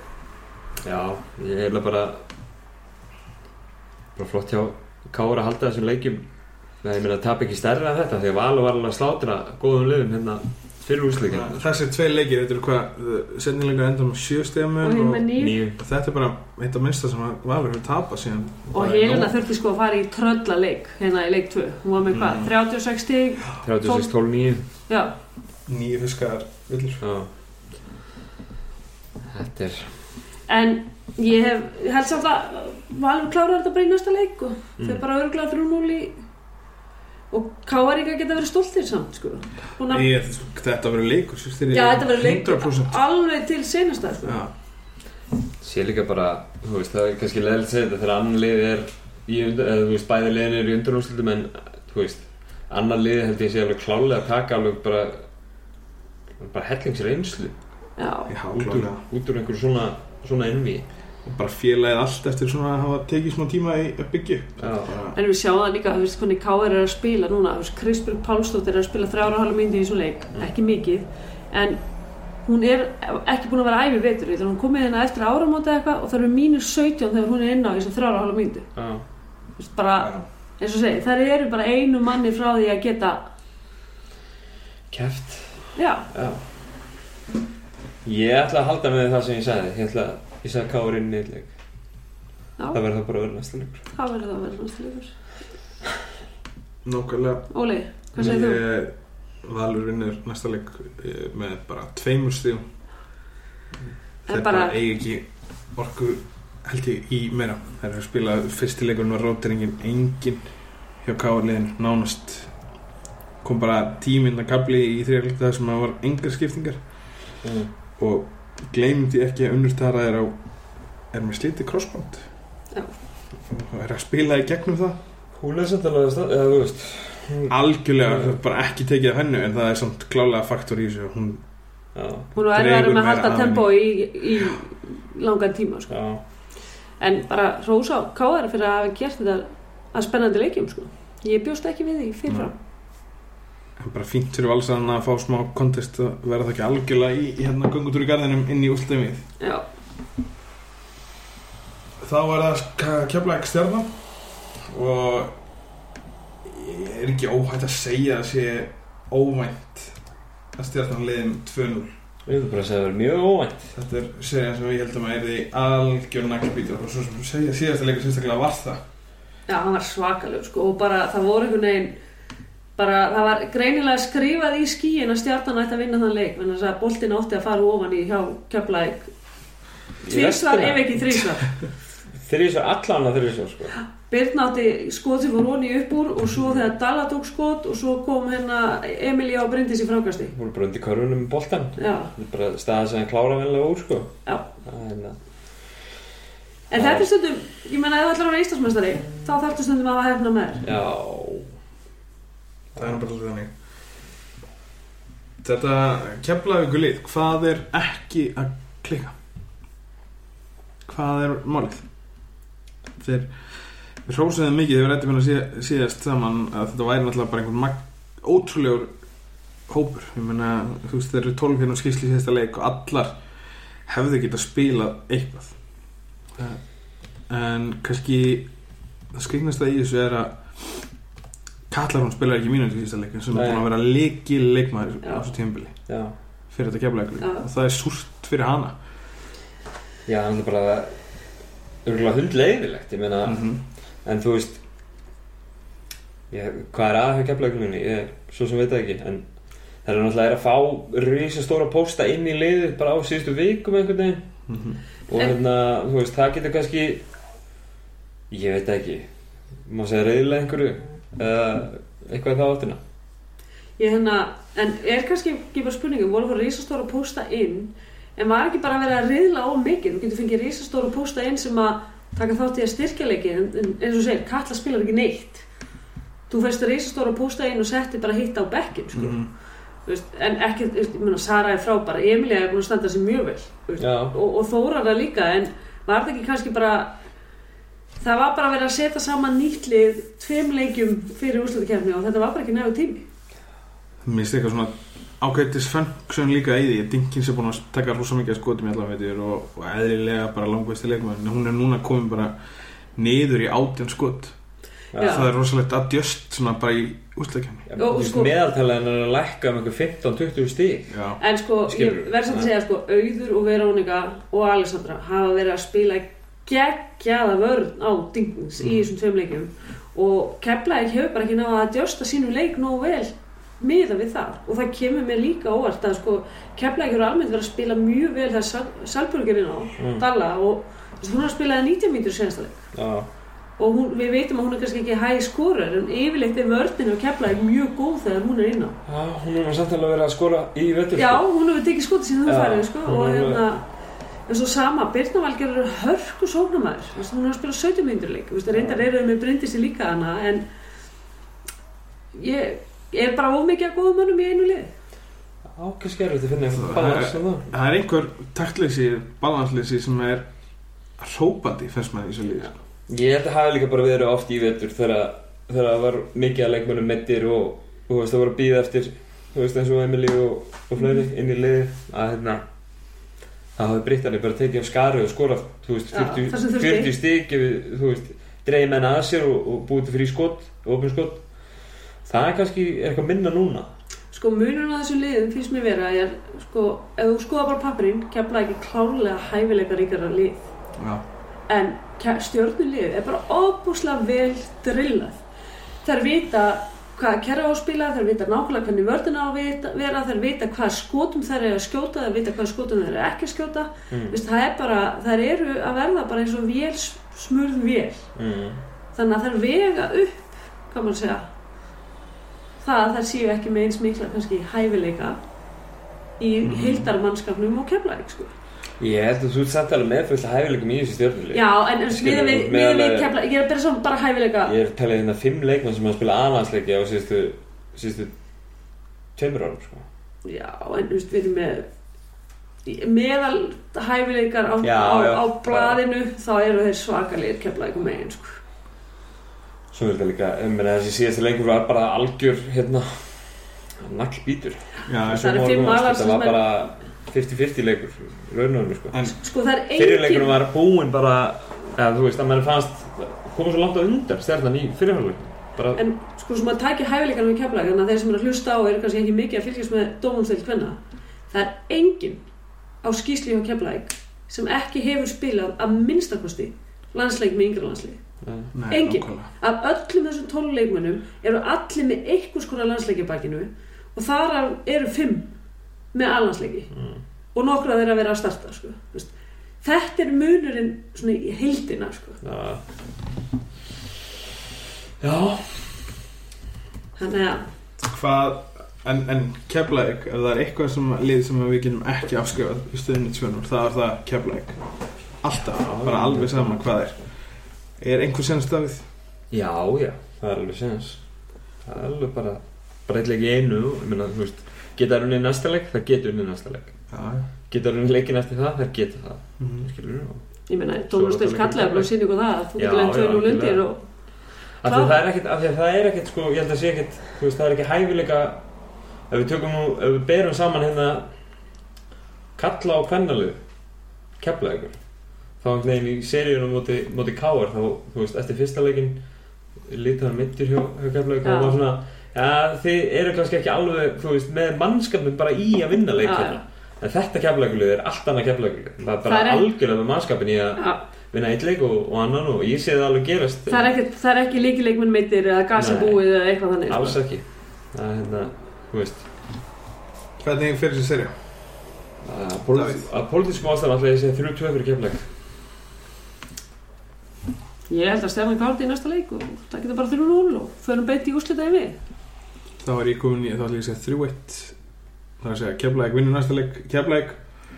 já ég held að bara bara flott hjá Káar að halda þessum leikjum Nei, ég meina að tapa ekki stærra af þetta því að Valur var alveg að slátra góðum liðum hérna fyrir úrsleikin Þessi tvei leikir, þetta eru hvað setnilegur endur með sjö og stegamun hinn með nýr nýju Þetta er bara eitt af minnsta sem að Valur hefur tapað síðan og Helena þurfti sko að fara í trölla leik hérna í leik 2, hún var með hvað, Mm. 36 stig 36, 12, 9 já, Nýju fiskar villur Já Þetta er en ég hef, ég held samt að Valur klárar þetta bara í næsta leik og mm. þau bara örgulega 3-0 í og Káar ekki að geta verið stoltir samt sko, hún að Ég, Þetta verður leikur sést þér, ég- Já, þetta verður leikur 100% alveg til senasta sko. Já, Sér líka bara, þú veist, það er kannski leðilegt að segja þetta þegar annar lið er í undan, eða þú veist, bæði liðin er í undanúrslutum en, þú veist, annar lið held ég sé alveg klálega að taka alveg bara bara hellingsir einslu Já. ég hafa út úr, klálega út úr einhver svona, svona innví Og bara félagið allt eftir svona að hafa tekið smá tíma í að byggja upp. Já. Bara- En við sjáum það líka, þú veist, hvernig K.R. er að spila núna, þú veist, Krispil Pálsdóttir er að spila þrjára og halva myndi í þessum leik, ekki mikið, en hún er ekki búin að vera æfi vetur, þannig að hún komið hérna eftir áramóta eða eitthvað og það eru mínus 17 þegar hún er inn á þessum þrjára og halva myndi. Já, Þú veist, bara, Já. eins og segi, þær eru bara einu manni frá því að geta, keft já, Já Ég ætla að halda með það sem ég sagði Ég ætla ég sagði Káur inn í eitt leik já, Það verður það bara að vera næsta leikur það verður það að vera næstu leikur. Nákvæmlega Óli, hvað segir þú? Ég- Valur vinnur næsta leik eh, með bara tveimur stíðum En Þeir bara bara- eigi ekki orku held ég í meira Þeir eru að spila fyrstileikurinn var rótiringin engin hjá káliðin nánast kom bara tíminn að kabli í þrjarleik það sem að var engar skiptingar mm. og gleymum því ekki að unnurtara er á er með slítið crossband Já. og er að spila í gegnum það Hún er samt alveg að stað, eða þú veist Hún- algjörlega Mm. það er bara ekki tekið af hennu en það er samt klálega faktor í þessu hún, Já, Hún var dregur erfæri með að meira halda að tempó í, í langan tíma, sko. já En bara rósa á K.R. fyrir að hafa gert þetta að spennandi leikjum, sko. Ég bjóst ekki við því fyrirfram. en bara fínt fyrir valsann að fá smá kontest og vera það ekki algjörlega í, í hérna göngutur í garðinum inn í úrslutumið Já, þá var það keflaðið stjarnan og ég er ekki óhætt að segja að sé óvænt að stjarnan leiðin 2-0 Ég vil bara segja að það er mjög óvænt þetta er segja sem ég heldum að er því algjör naglbítur og svo sem segja síðasta leikur sérstaklega var það já, hann var svakaleg, sko. Og bara það voru einhvern veginn, bara það var greinilega skrifað í skíin að stjartan ætti að vinna þann leik. Þannig að boltin átti að fara ofan í hjá keflaðið tvísvar ef ekki þrísvar. þrísvar, allan að þrísvar sko. Byrn átti skot sem fór honi upp úr og svo þegar Dala tók skot og svo kom hérna Emilía og Bryndis í frákasti. Hún er bara undir körfunum með boltan. Já, Þetta er bara staða sem hann klára venlega úr sko. já. Það er hérna. En þetta er stundum, ég meina ef þú ætlar að vera ístasmestari, þá þarftu stundum að hafa hefna með þér. Já. Það er nú bara svolítið þannig. Þetta keflavíku lið, hvað er ekki að klika? Hvað er málið? Þeir, við hrósuðum mikið þegar við rættum hérna síð- síðast saman að þetta væri náttúrulega bara einhvern mag, ótrúlegur hópur. Ég meina, þú veist, þeir eru 12 hérna á skýrslu í sérsta leik og allar hefðu getað spilað eitthvað. Eh, En kannski það skriknasta í þessu er að Kallar hún spilaði ekki mínúti í fyrsta leikin sem Nei. er búin að vera leiki leikmaður Já. á þessu tímbili Já. fyrir þetta keflaðikli Já. og það er súrt fyrir hana Já, hann er bara örgulega hundleiðilegt, ég meina, -hmm. en þú veist, ég, hvað er aðhau keflauglunni, ég svo sem veit það ekki, en það er náttúrulega er að fá risastóra pósta inn í liðið bara á síðustu vikum einhvern veginn Mm -hmm. og En- hérna, þú veist, það getur kannski, ég veit það ekki, má segja reyðilega einhverju, uh, eitthvað í það áttina. Ég hérna, en er kannski ekki bara spurningum, voru fyrir rísastóra pósta inn, en var ekki bara að vera að riðla of mikið, þú getur fengið rísastóra pósta inn sem að taka þátt í að styrkja leikið, en, en eins og þú segir, Katla spilar ekki neitt. Þú fæst rísastóra pósta inn og setti bara hitt á bekkinn, sko. Mhm. Mm. Veist, en ekki, þú veist, ég meina, Sara er frábæra, Emilia er búin að standa sig mjög vel, þú veist, Já. og, og Þórara líka, en var það ekki kannski bara, það var bara verið að setja saman nýtt lið tveim leikjum fyrir úrslutakefni og þetta var bara ekki nægur tími. Mér stið eitthvað svona ákveðtis function líka í því Dinkins er búin að taka rosa mikið að skotum í allaveitur og, og eðlilega bara langveisti leikmaður en hún er núna komin bara niður í átján skot Já. það er rosalegt adjöst svona bara í úrstakefni Já, Jó, þú veist, sko- meðaltalið er að lækka um einhver 15-20 stík. Já, En sko, ég Skilurðu? verð samt að Ja. segja sko, Auður og Verónika og Alessandra hafa verið að spila geggjaða vörn á dingins í þessum tveim leikjum og Keflæk hefur bara ekki náða að djósta sínum leik nógu vel miða við það og það kemur mér líka óvart að sko, Keflæk hefur almennt verið að spila mjög vel þegar Sal Salburgerinn á Mm. Dalla og þú veist, hún har spilaði 90 mínútur senasta leik Já. og hún, við veitum að hún er kannski ekki hæg skorur en yfirleitt er vörninu og Keflæk mjög góð þegar hún er inn á Já, hún er nú samt alveg verið að skora í sko. vettur. Já, hún hefur tekið skotið síðan þú Já, farið sko, hún og hefur- hérna en svo sama, Birna Valgerður er hörku sóknamaður, þú veist, hún er að spila 17 myndur leik, þú veist, reyndar eru þau með Bryndisi líka hana, en ég er bara of mikið að góða mönnum í einu lið Já, kannski er þetta að finna eitthvað Það er- balans hérna. sem það. það er einhver taktleysi, balansleysi sem er hrópandi fyrst maður í þessu lífi Ég held að hafa líka bara verið oft í vettur þegar þegar það var mikið að leikmönnum mittir og þú veist það voru að býða eftir þú veist eins og Emily og, og fleiri Mhm. inn í liði að hérna það hafi Britanni bara tekið af skari og skora þú veist Já, 40, það sem þurfti. 40 stík þú veist dreigir menna að sér og, og búið til frí skot, opin skot það er kannski eitthvað minna núna Sko munurinn á þessum liðum finnst mér vera að ég er, sko, ef þú skoða bara pappirinn, kemla ekki klárlega hæfileika ríkara lið sko. Já, en ke- stjörnulið er bara óbúslega vel drillað þær vita hvað kerra á að spila þær vita nákvæmlega hvernig vörðina á að vita- vera þær vita hvað skotum þær eru að skjóta þær vita hvað skotum þær eru ekki að skjóta Mm. Vist, það er bara, þær eru að verða bara eins og vél, smurð vél mm. þannig að þær vega upp hvað maður segja það að þær séu ekki með eins mikla kannski hæfileika í mm. hildarmannskapnum og kemlaðik sko. ég held að þú ert samt alveg með fullt af hæfileikum í þessu stjórnuleik já en miðan við, miðað við kemlaðik ég er að bera saman bara hæfileika Ég er talið hérna fimm leikmenn sem hafa spilað aðlandsleiki á síðustu, síðustu tveimur árum sko. Já, en þú veist, við erum með meðal hæfileikar á, Já, á, já. á blaðinu þá eru þeir svakalegir keflaðið um megin sko. Svo er þetta líka, ég meina þessi síðustu leikur var bara algjör hérna naglbítur. já Það eru fimm aðlandsleikmenn. Það var bara 50-50 leikur raunarunum sko. en sko það er Fyrir engin leikunum var búinn bara, eða þú veist, að mann fannst koma svo langt á undan stjarnan í fyrirhörleikunum. Bara, en sko sem að taki hæfileikarnum í keflaðið þannig að þeir sem eru að hlusta á eru kannski ekki mikið að fylgjast með dómumstöld hvenna það er engin á skýsli hjá keflaðið sem ekki hefur spilað að minnstakosti landsleik með yngri landsleik en, nei, Engin. nákvæmlega. af öllum þessum tóluleikmönnum eru allir með einhvers konar landsleikjabakinu og þar Mm. af eru fimm með allansleiki og nokkra þeirra að vera að starta sko. Þú veist, þetta er munurinn svona í heildina sko. Já. Já. þannig að Hvað, en, en Keflæk, ef það er eitthvað sem lið sem við getum ekki afskrifað í stöðinni tjónum, það er það Keflæk. Alltaf, bara alveg saman hvað er. Er einhver senast Davíð? Já, já, það er alveg séns Það er alveg bara breytleik í einu ég meina, þú veist, geta unnið næsta leik það geta unnið næsta leik Já, já. geta unnið leikin eftir það, það geta það Mhm. skilur við ég meina, Svo er Dónustel þetta kallega líka- bara sín ykkur það að þú Já, getur lengt já, tvöinu algjörlega. lundir og af því að það er ekkert, af því að það er ekkert sko, ég held að sé ekkert, þú veist, það er ekki hæfileika ef við tökum nú, ef við berum saman hérna kalla og kvennalið kepla ykkur þá einhvern veginn í seríunum móti, móti káar þá, þú veist, eftir fyrsta leikin lítaðar mittur hjá, hjá kepla ykkur og Já. það var svona, já, þið eru kannski ekki alveg, þú veist, með mannskapin bara í að vinna leik Já, hérna en þetta keflækulið er allt annað keflækulið það er bara Það er- algjörlega með mannskapin í að ja, vinna eitt leik og, og annan og ég sé það alveg gerast það er ekki, það er ekki líkileikmenn meitir eða gasi Nei. búið eða eitthvað þannig Alls sko. ekki Það er hérna, þú veist Hvernig fyrir þessi serið? að pólitísk- Að pólitískum ástæðan alltaf ég segi 3-2 fyrir keflæk ég held að Stefán Kárdi í næsta leik og það getur bara 3-0 og förum beint í úslita yfir Þá er ég komin í, þá ætlum ég að segja 3-1 Það er að segja Keflæk vinnur næsta leik Keflæk